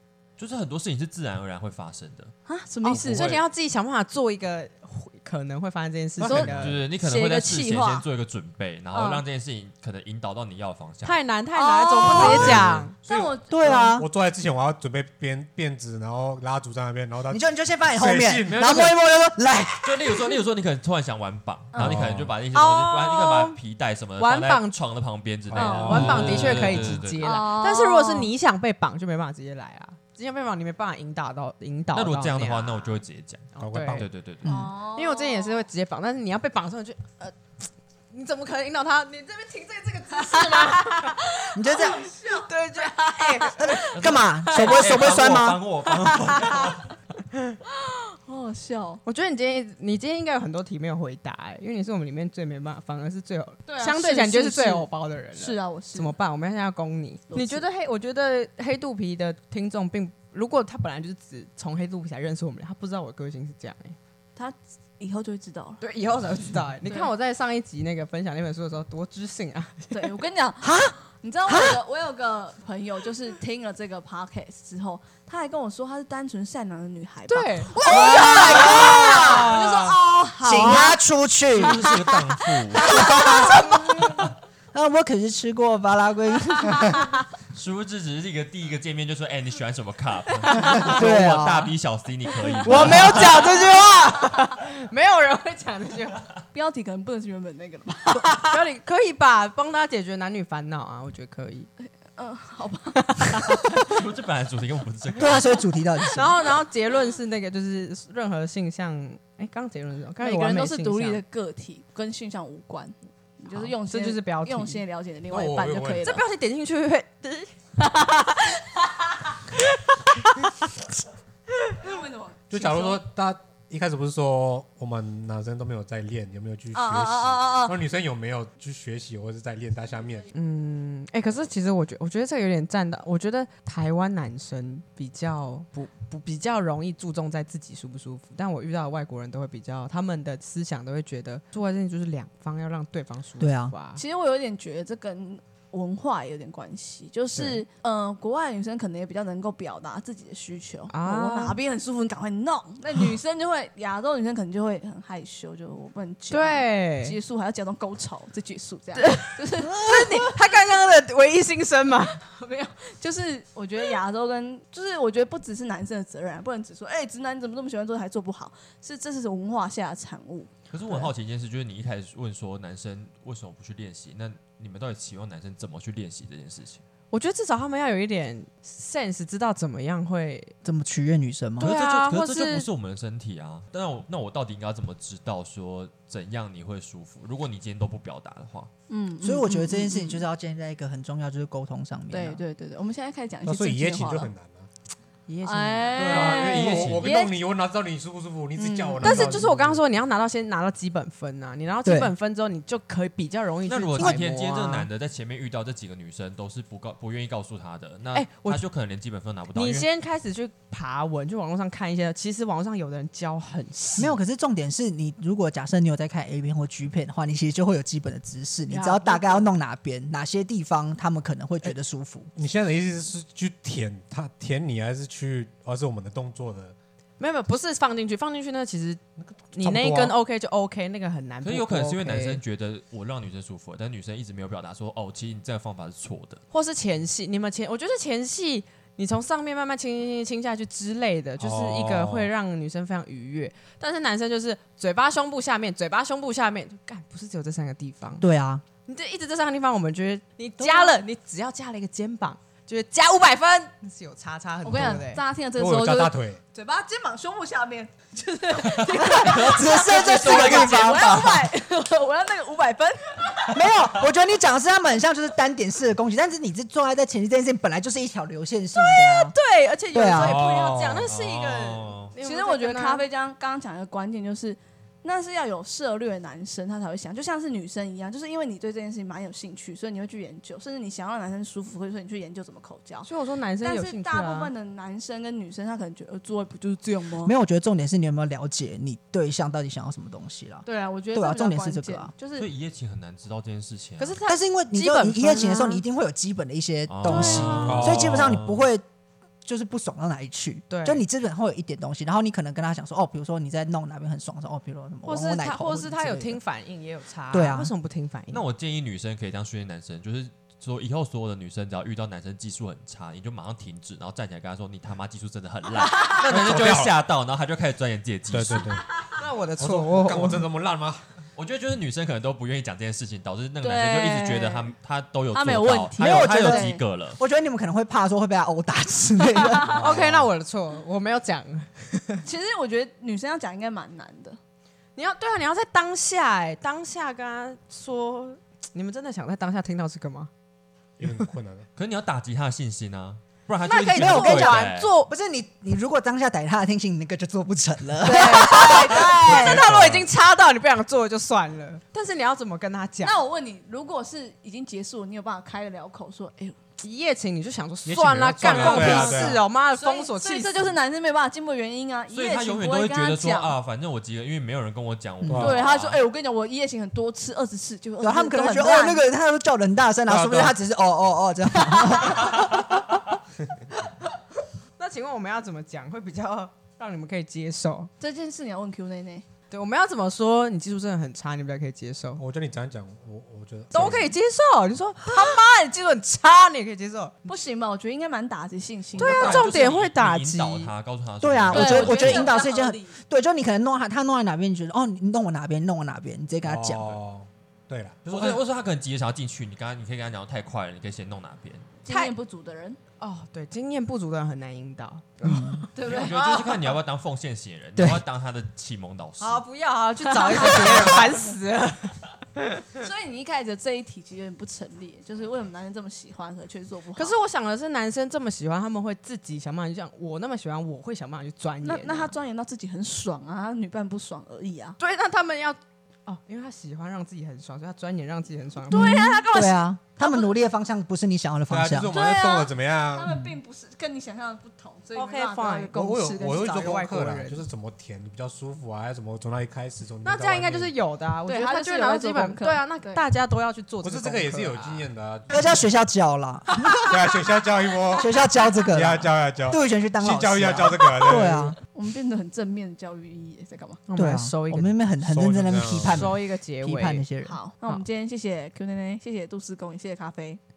就是很多事情是自然而然会发生的，啊，什么意思？哦所所以以你要自己想办法做一个可能会发生这件事情说就的。是你可能写一会个在事企前划先做一个准备，然嗯后让这件事情可能引导到你要的方向。太难太难，哦怎么不直接讲？但我对啊，嗯我坐在之前，我要准备编辫子，然后拉竹在那边，然后他你就你就先放你后水面，性没有然后摸一摸，就说来，就例如说，例如说，你可能突然想玩绑，然后你可能就把那些东西，哦把你可能把皮带什么的玩放在绑床的旁边之类哦的。玩绑的确可以直接。对对对对对啦哦，但是如果是你想被绑，就没办法直接来啊。直接被绑，你没办法引导到引导。那如果这样的话，那我就会直接讲。搞个哦对棒对对对对，嗯哦因为我之前也是会直接绑，但是你要被绑上去，呃，你怎么可能引导他？你这边停这这个姿势吗？你就这样对，就哎、干嘛？手不会手不会酸吗？哎帮我，帮我，帮我好好笑哦、我觉得你今天你今天应该有很多题没有回答、哎，因为你是我们里面最没办法，反而是最有，对啊相对起来你就是是是最有包的人了。是啊，我是怎么办？我们现在要攻你。裸辞你觉得黑？我觉得黑肚皮的听众并，如果他本来就是只从黑肚皮才认识我们，他不知道我的个性是这样、哎，以后就会知道 了。对，以后才会知道、哎，你对看我在上一集那个分享那本书的时候多知性啊！对我跟你讲，你知道我有个我有个朋友，就是听了这个 podcast 之后，他还跟我说她是单纯善良的女孩吧。 对，啊我就说哦，好请啊，他出去。是不是个荡妇？ 那我可是吃过巴拉圭，殊不知只是一个第一个见面就说，哎，你喜欢什么 cup？对说我大啊， B 小 C，你可以吗？我没有讲这句话。没有人会讲这句话。标题可能不能是原本那个了吧？小李 可以吧？帮大家解决男女烦恼啊，我觉得可以。嗯，好吧，有，这本来主题根本不是这个。对啊，所以主题到底 是然后，然后结论是那个，就是任何性向，哎，刚结论是什么？刚每有个完美人都性是向独立的。个体，跟性向无关。你就是用心，这就是标题用心了解你另外一半就可以哦这了。标题点进去会，这为什么？就假如说大家一开始不是说我们男生都没有在练，有没有去学习？啊哦啊啊然啊啊！后女生有没有去学习或者是在练？在下面嗯，哎，可是其实我觉，我觉得这个有点占到，我觉得台湾男生比较不不比较容易注重在自己舒不舒服，但我遇到的外国人都会比较，他们的思想都会觉得做这件事就是两方要让对方舒服、对啊，其实我有点觉得这跟文化也有点关系，就是嗯、呃国外的女生可能也比较能够表达自己的需求啊啊，我哪边很舒服，你赶快弄。那女生就会，亚洲女生可能就会很害羞，就我不能讲，，对，结束还要假装高潮再结束，这样他刚刚的唯一心声嘛，没有， 就是我觉得亚洲跟就是我觉得不只是男生的责任，不能只说哎、直男怎么这么喜欢做还做不好，是这是文化下的产物。可是我很好奇一件事，就是你一开始问说男生为什么不去练习，那你们到底期望男生怎么去练习这件事情？ 我觉得至少他们要有一点 sense，知道怎么样会怎么取悦女生吗对？哦可是这啊就可或是这就是不是我们的身体啊。但我那我到底应该怎么知道说怎样你会舒服？如果你今天都不表达的话，嗯，所以我觉得这件事嗯嗯情嗯就是要建立在一个很重要，就是沟通上面对啊。对对对，我们现在开始讲一那些哦所以一夜正经情话就了。很难啊了。一夜情哎，对啊因为一夜情我我不弄你，我哪知道你舒不舒服？你只叫我。嗯但是就是我刚刚，说，你要拿到先拿到基本分啊，你拿到基本分之后，你就可以比较容易去那如果今揣天摩啊今天这个男，的在前面遇到这几个女生都是不告不愿意告诉他的，那哎我他就可能连基本分都拿不到。你因为先开始去爬文，去网络上看一些，其实网络上有的人教很细，没有，可是重点是你如果假设你有在看 A 片或 G 片的话，你其实就会有基本的知识，你呀知道大概要弄哪边、哪些地方，他们可能会觉得舒服。你现在的意思是去舔他舔你，还是去而是我们的动作的？没有没有，不是放进去，放进去那其实你差不多啊那一根 OK 就 OK，那个很难。可是有可能是因为男生，觉得我让女生舒服了，但女生一直没有表达说哦，其实你这个方法是错的。或是前戏，你们前，我觉得前戏。你从上面慢慢亲亲亲亲下去之类的，就是一个哦会让女生非常愉悦。但是男生就是嘴巴、胸部下面，嘴巴、胸部下面，干不是只有这三个地方。对啊，你这一直这三个地方，我们觉得你加了，你只要加了一个肩 膀，就是加五百分，是有差差很我多跟的你讲，欸。啊大家听到这个我时有候加就大是腿，嘴巴、肩膀、胸部下面，只剩这四个地方我要五吧。百， 我要那个五百分。没有，我觉得你讲的是他们很像就是单点式的攻击，但是你这做爱在前提这件事情本来就是一条流线性的、啊。对，而且有的时候也不一定要这样，哦那是一哦个。其实我觉得咖啡酱刚刚讲的关键就是，那是要有涉略的男生他才会想，就像是女生一样，就是因为你对这件事情蛮有兴趣，所以你会去研究，甚至你想要让男生舒服，所以说你去研究怎么口交。所以我说男生但有是兴趣大部啊分。的男生跟女生，他可能觉得呃做爱不就是这样吗没？有，我觉得重点是你有没有了解你对象到底想要什么东西啦。对啊，我觉得对啊比较重点是关这个啊键就所是以一夜情很难知道这件事情啊、可是他但是因为你基就本你分一夜情的时候，啊你一定会有基本的一些哦东西，哦所以基本上你不会就是不爽到哪里去。对就你基本会有一点东西，然后你可能跟他讲说，哦，比如说你在弄哪边很爽的时候，哦，比如说什么或玩是我奶他，头，或是他有之类听的，反应也有差。对啊为什么不听反应？那我建议女生可以这样训练男生，就是说以后所有的女生只要遇到男生技术很差，你就马上停止，然后站起来跟他说你他妈技术真的很 烂，那男生就会吓到，然后他就开始钻研自己的技对术对。对，那我的我错，说我我干我真这么烂吗？ 我觉得就是女生可能都不愿意讲这件事情，导致那个男生就一直觉得他他都有做到他没有问题他有他没有我觉有得及格了。我觉得你们可能会怕说会被他殴打之类的。 OK，那我的错，我没有讲。其实我觉得女生要讲应该蛮难的，你要对啊，你要在当下哎、当下跟他说，你们真的想在当下听到这个吗？有点困难。啊可是你要打击他的信心啊，不然他那就可以一直没有，我跟你对讲啊的欸，做 不是你，你如果当下逮他的听信，那个就做不成了。对对对，那他如果对已经插到你不想做就算了，但是你要怎么跟他讲？那我问你，如果是已经结束了，你有办法开得了口说，哎、一夜情你就想说也许算了，没有算干关了我对啊屁对啊事哦，妈的所以封锁所器，以这就是男生没办法进步的原因啊。一所以夜他情永不远都会会觉跟得他说讲，啊，反正我急了，因为没有人跟我讲，我不嗯知对，道他说，啊哎、我跟你讲，我一夜情很多次，二十次，结果对，他们可能觉得都很哦，烂那个他都叫人大声，然后说不定他只是哦哦哦 这样。那请问我们要怎么讲会比较让你们可以接受？这件事你要问 Q 内内，对，我们要怎么说？你技术真的很差，你比较可以接受，我觉得你这样讲，我我觉得哦都可以接受。啊你说他妈你技术很差，你也可以接受。不行吧？我觉得应该蛮打击信心的。对啊不然就是重点会打你引导击他，告诉他说对啊对，你我觉得我觉得这引比导较是一件合很理对，就你可能弄他，他弄在哪边，你觉得哦，你弄我哪边，弄我哪边，你直接跟他讲。哦，对了，就就是是我或者说他可能急着想要进去，你刚刚你可以跟他讲太快了，你可以先弄哪边。经验不足的 人，哦，对，经验不足的人很难引导。对我不觉对？得就是看你要不要当奉献型的人，你对要不要当他的启蒙导 师。好，不要啊，去找一个别人， 烦死了。 所以你一开始的这一题其实有点不成立，就是为什么男人这么喜欢，可却做不好。可是我想的是，男生这么喜欢，他们会自己想办法去讲。我那么喜欢，我会想办法去钻研那啊。那他钻研到自己很爽啊，他女伴不爽而已啊。对，那他们要哦，因为他喜欢让自己很爽，所以他钻研让自己很爽。嗯对啊，他干对嘛？啊，他们努力的方向不是你想要的对方啊，就向是我。们在对啊动了怎么他样？们并不是跟你想象的不同，所以 OK，没办法得到一个我共我有识跟我有去做找一个功外课国啦，人就是怎么填比较舒服啊，还是怎么从哪里开始？从那这样应该就是有的啊。我觉对得他他就是是有拿在基做本功课对啊，那对大家都要去做不个功课啊。是这个也是有经验的啊，而且要学校教 啦，对啊，学校教育哦，学校教这个要啊啦，教要教，杜宇轩去当老师性啊。教育要教这个，对啊，我们变得很正面的教育意义在干嘛？那我们对来啊，收一我们那个边很很认真的批判收一个结批判那尾。些人，好，那我们今天谢谢 Q 奶奶，谢谢杜思公，也谢谢咖啡，